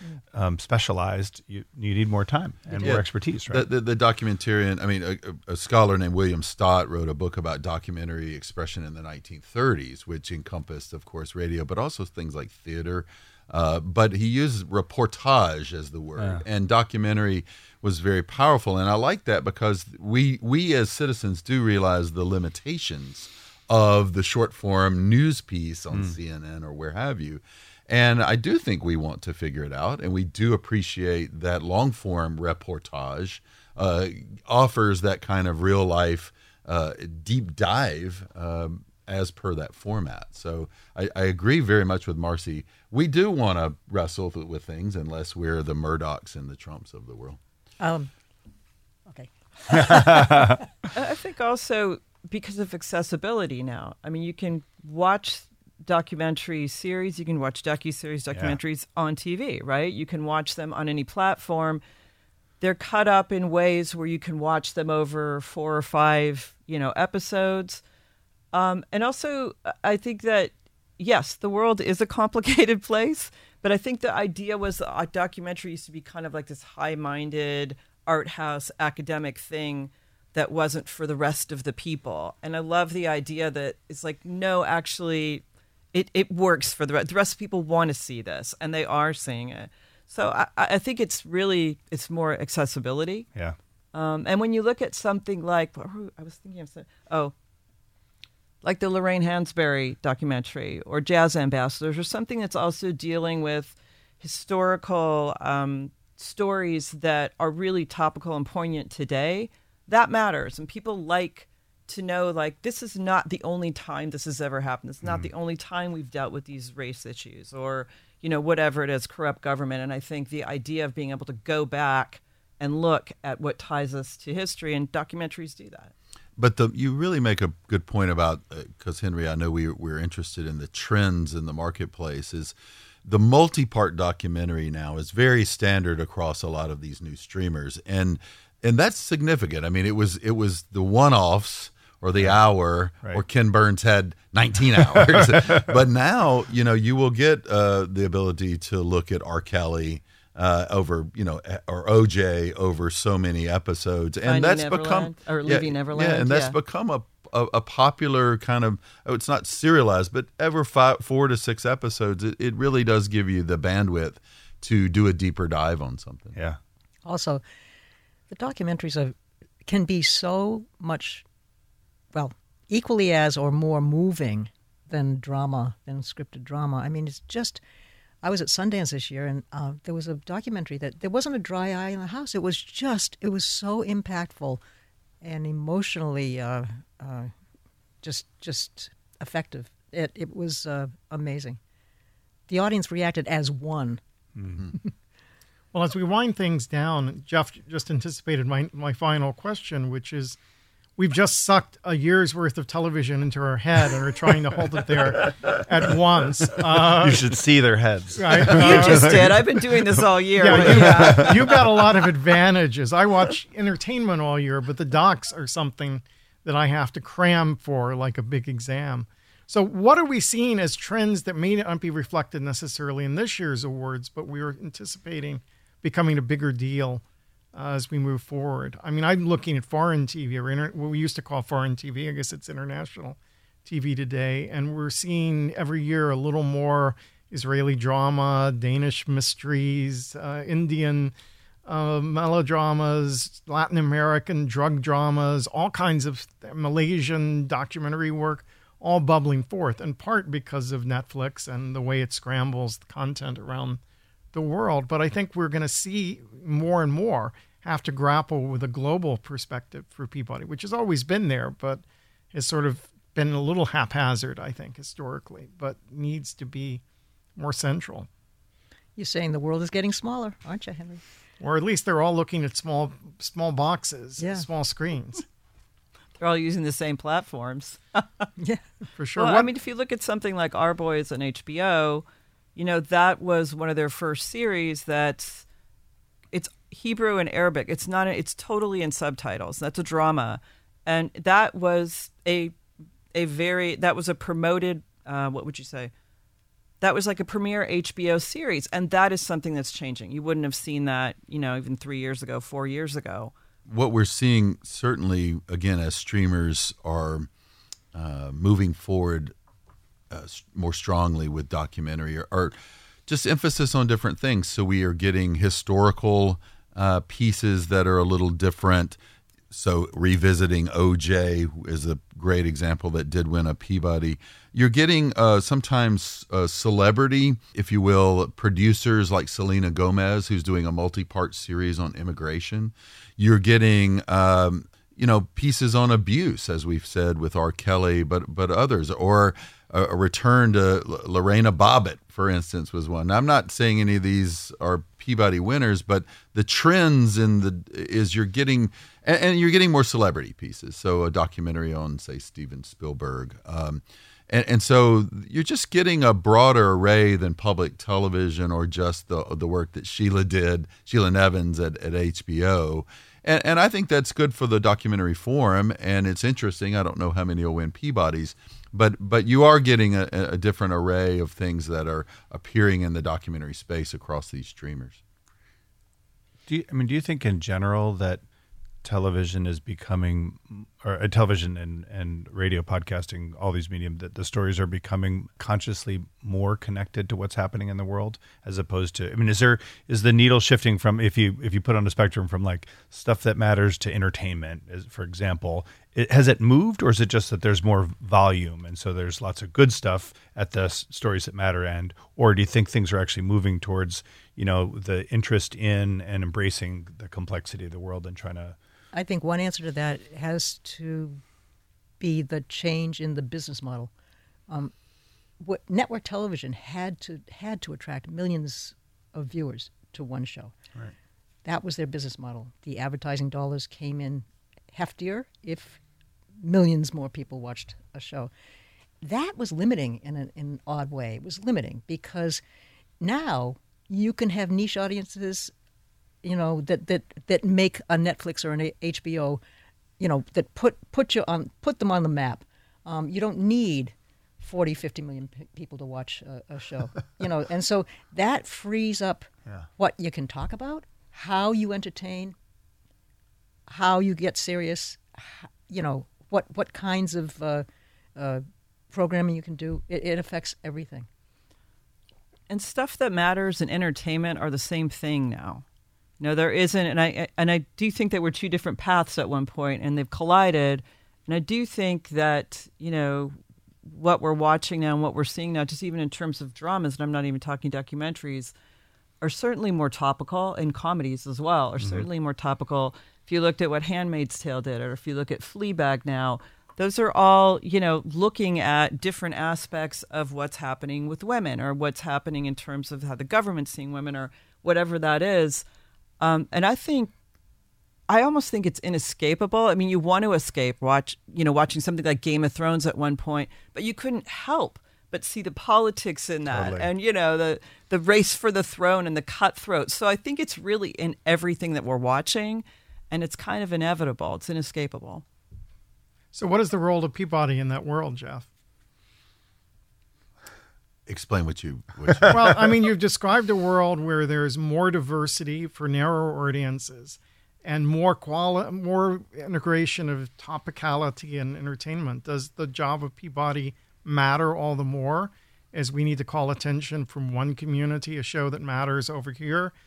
um, specialized, you you need more time and Yeah. more expertise, right? The, the, the documentarian, I mean, a, a scholar named William Stott wrote a book about documentary expression in the 1930s, which encompassed, of course, radio, but also things like theater. Uh, but he used reportage as the word, Yeah. and documentary was very powerful. And I like that because we we as citizens do realize the limitations of the short form news piece on Mm. CNN or where have you. And I do think we want to figure it out, and we do appreciate that long form reportage uh, offers that kind of real life uh, deep dive um, as per that format. So I, I agree very much with Marcy. We do want to wrestle with, with things unless we're the Murdochs and the Trumps of the world. Um, okay. I I think also because of accessibility now. I mean, you can watch documentary series, you can watch docu series documentaries on TV, right? You can watch them on any platform. They're cut up in ways where you can watch them over four or five, you know, episodes. Um, and also, I think that yes, the world is a complicated place, but I think the idea was that a documentary used to be kind of like this high-minded art house academic thing that wasn't for the rest of the people. And I love the idea that it's like no, actually, it it works for the rest. The rest of people want to see this, and they are seeing it. So I, I think it's really it's more accessibility. yeah. Um, and when you look at something like, I was thinking of, oh, like the Lorraine Hansberry documentary or Jazz Ambassadors or something that's also dealing with historical um, stories that are really topical and poignant today, that matters. And people like to know, like, this is not the only time this has ever happened. It's not the only time we've dealt with these race issues or, you know, whatever it is, corrupt government. And I think the idea of being able to go back and look at what ties us to history and documentaries do that. But the you really make a good point about because Henry, I know we we're interested in the trends in the marketplace. Is the multi-part documentary now is very standard across a lot of these new streamers, and and that's significant. I mean, it was it was the one-offs or the hour, or Ken Burns had 19 hours, but now you know you will get uh, the ability to look at R. Kelly. Uh, over you know or OJ over so many episodes and Finding that's Neverland, become or yeah, Leaving Neverland, yeah, and that's yeah. become a, a a popular kind of oh, it's not serialized, but ever five, four to six episodes, it, it really does give you the bandwidth to do a deeper dive on something. Yeah. Also, the documentaries are, can be so much, well, equally as or more moving than drama, than scripted drama. I mean, it's just. I was at Sundance this year, and uh, there was a documentary that there wasn't a dry eye in the house. It was just, it was so impactful and emotionally uh, uh, just, just effective. It, it was uh, amazing. The audience reacted as one. Well, as we wind things down, Jeff just anticipated my, my final question, which is we've just sucked a year's worth of television into our head and are trying to hold it there at once. Uh, you should see their heads. Right? You just did. I've been doing this all year. Yeah, but you, yeah. you got a lot of advantages. I watch entertainment all year, but the docs are something that I have to cram for like a big exam. So, what are we seeing as trends that may not be reflected necessarily in this year's awards, but we are anticipating becoming a bigger deal uh, as we move forward? I mean, I'm looking at foreign TV, or inter- what we used to call foreign TV. I guess it's international TV today, and we're seeing every year a little more Israeli drama, Danish mysteries, uh, Indian uh, melodramas, Latin American drug dramas, all kinds of Malaysian documentary work, all bubbling forth, in part because of Netflix and the way it scrambles the content around the world. But I think we're going to see more and more have to grapple with a global perspective for Peabody, which has always been there, but has sort of been a little haphazard, I think, historically, but needs to be more central. You're saying the world is getting smaller, aren't you, Henry? Or at least they're all looking at small small boxes, Yeah. small screens. They're all using the same platforms. yeah, for sure. Well, I mean, if you look at something like Our Boys on HBO, you know that was one of their first series that's it's Hebrew and Arabic. It's not. It's totally in subtitles. That's a drama, and that was a a very that was a promoted. Uh, what would you say? That was like a premiere HBO series, and that is something that's changing. You wouldn't have seen that, you know, even three years ago, four years ago. what we're seeing certainly again as streamers are uh, moving forward uh, more strongly with documentary or, or just emphasis on different things so we are getting historical uh, pieces that are a little different so revisiting OJ is a great example that did win a Peabody. You're getting uh, sometimes uh, celebrity, if you will, producers like Selena Gomez, who's doing a multi-part series on immigration. You're getting, um, you know, pieces on abuse, as we've said with R. Kelly, but but others, or a, a return to L- Lorena Bobbitt, for instance, was one. Now, I'm not saying any of these are Peabody winners, but the trends in the is you're getting and, and you're getting more celebrity pieces. So a documentary on, say, Steven Spielberg. Um, and, and so you're just getting a broader array than public television or just the the work that Sheila did, Sheila Nevins at, at HBO. And, and I think that's good for the documentary forum, and it's interesting. I don't know how many will win Peabodys, but but you are getting a, a different array of things that are appearing in the documentary space across these streamers. Do you, I mean, do you think in general that television is becoming, or uh, television and, and radio podcasting, all these medium, that the stories are becoming consciously more connected to what's happening in the world as opposed to, I mean, is there, is the needle shifting from, if you, if you put on a spectrum from like stuff that matters to entertainment, for example, it, has it moved or is it just that there's more volume and so there's lots of good stuff at the s- stories that matter end or do you think things are actually moving towards you know the interest in and embracing the complexity of the world and trying to I think one answer to that has to be the change in the business model. Um, what network television had to had to attract millions of viewers to one show. Right. That was their business model. The advertising dollars came in heftier if millions more people watched a show. That was limiting in an, in an odd way. It was limiting because now you can have niche audiences you know that that that make a Netflix or an HBO, you know that put put you on put them on the map. Um, you don't need 40, 50 million p- people to watch a, a show, you know, and so that frees up Yeah. what you can talk about, how you entertain, how you get serious, you know, what what kinds of uh, uh, programming you can do. It, it affects everything. and stuff that matters and entertainment are the same thing now. No, there isn't, and I and I do think there were two different paths at one point, and they've collided. And I do think that you know what we're watching now and what we're seeing now, just even in terms of dramas, and I'm not even talking documentaries, are certainly more topical, and comedies as well are Mhm. certainly more topical. If you looked at what *Handmaid's Tale* did, or if you look at *Fleabag* now, those are all you know looking at different aspects of what's happening with women, or what's happening in terms of how the government's seeing women, or whatever that is. Um, and I think I almost think it's inescapable. I mean, you want to escape watch, you know, watching something like Game of Thrones at one point, but you couldn't help but see the politics in that, Totally. and you know, the the race for the throne and the cutthroat. So I think it's really in everything that we're watching, and it's kind of inevitable. It's inescapable. So, what is the role of Peabody in that world, Jeff? Explain what you. What you well, I mean, you've described a world where there's more diversity for narrower audiences and more quali- more integration of topicality and entertainment. Does the job of Peabody matter all the more as we need to call attention from one community, a show that matters over here,